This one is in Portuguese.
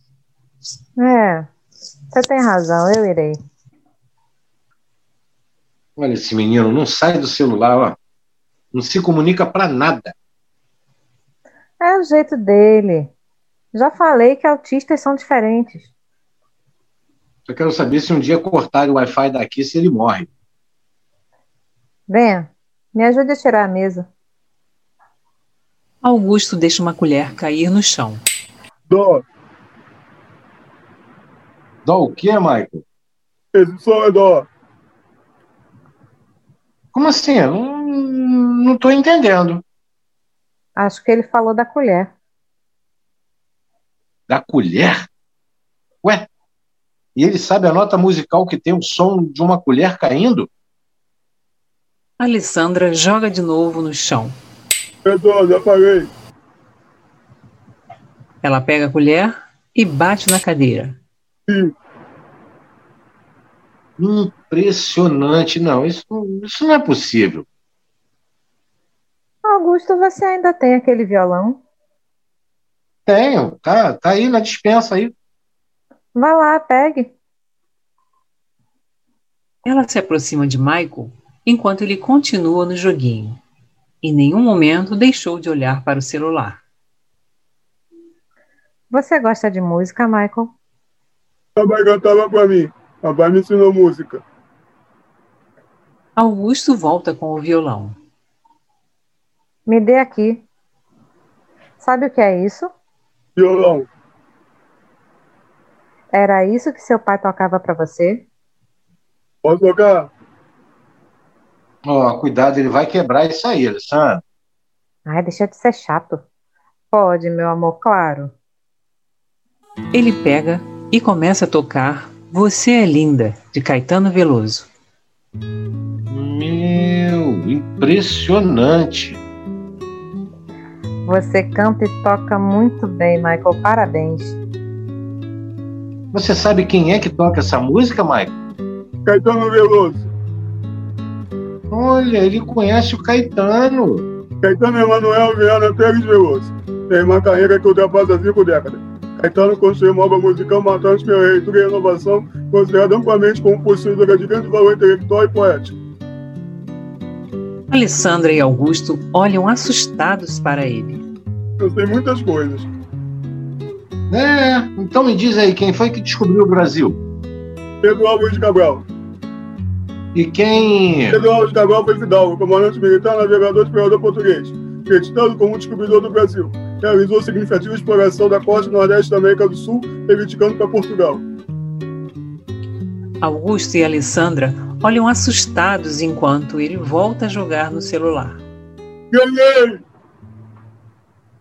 É, você tem razão, eu irei. Olha esse menino, não sai do celular, ó. Não se comunica pra nada. É o jeito dele. Já falei que autistas são diferentes. Só quero saber se um dia cortarem o Wi-Fi daqui, se ele morre. Venha, me ajude a tirar a mesa. Augusto deixa uma colher cair no chão. Dó, Dó o quê, Michael? esse som é dó. Como assim? Eu Não, não tô entendendo. Acho que ele falou da colher. Da colher? Ué? E ele sabe a nota musical que tem o som de uma colher caindo? Alessandra joga de novo no chão. É dó, já falei. Ela pega a colher e bate na cadeira. Impressionante, não. Isso, isso não é possível. Augusto, você ainda tem aquele violão? Tenho, tá, tá aí na dispensa aí. Vá lá, pegue. Ela se aproxima de Michael enquanto ele continua no joguinho. Em nenhum momento deixou de olhar para o celular. Você gosta de música, Michael? Papai cantava pra mim. Papai me ensinou música. Augusto volta com o violão. Me dê aqui. Sabe o que é isso? Violão. Era isso que seu pai tocava pra você? Posso tocar? Ó, cuidado, ele vai quebrar isso aí, Alessandra. Ai, deixa de ser chato. Pode, meu amor, claro. Ele pega e começa a tocar Você é Linda, de Caetano Veloso. Meu, impressionante. Você canta e toca muito bem, Michael. Parabéns. Você sabe quem é que toca essa música, Michael? Caetano Veloso. Olha, ele conhece o Caetano. Caetano Emanuel Viana Teres Veloso. Tem uma carreira que ultrapassa cinco décadas. Caetano construiu uma obra musical marcante pela leitura e inovação, considerada amplamente como possuidora de grande valor intelectual e poético. Alessandra e Augusto olham assustados para ele. Eu sei Então, muitas coisas. É, então me diz aí, quem foi que descobriu o Brasil? Pedro Álvares Cabral. E quem. Pedro Álvares Cabral foi Fidalgo, comandante militar, navegador e explorador português, creditado como um descobridor do Brasil. Realizou significativa exploração da costa nordeste da América do Sul, reivindicando para Portugal. Augusto e Alessandra olham assustados enquanto ele volta a jogar no celular. Ganhei!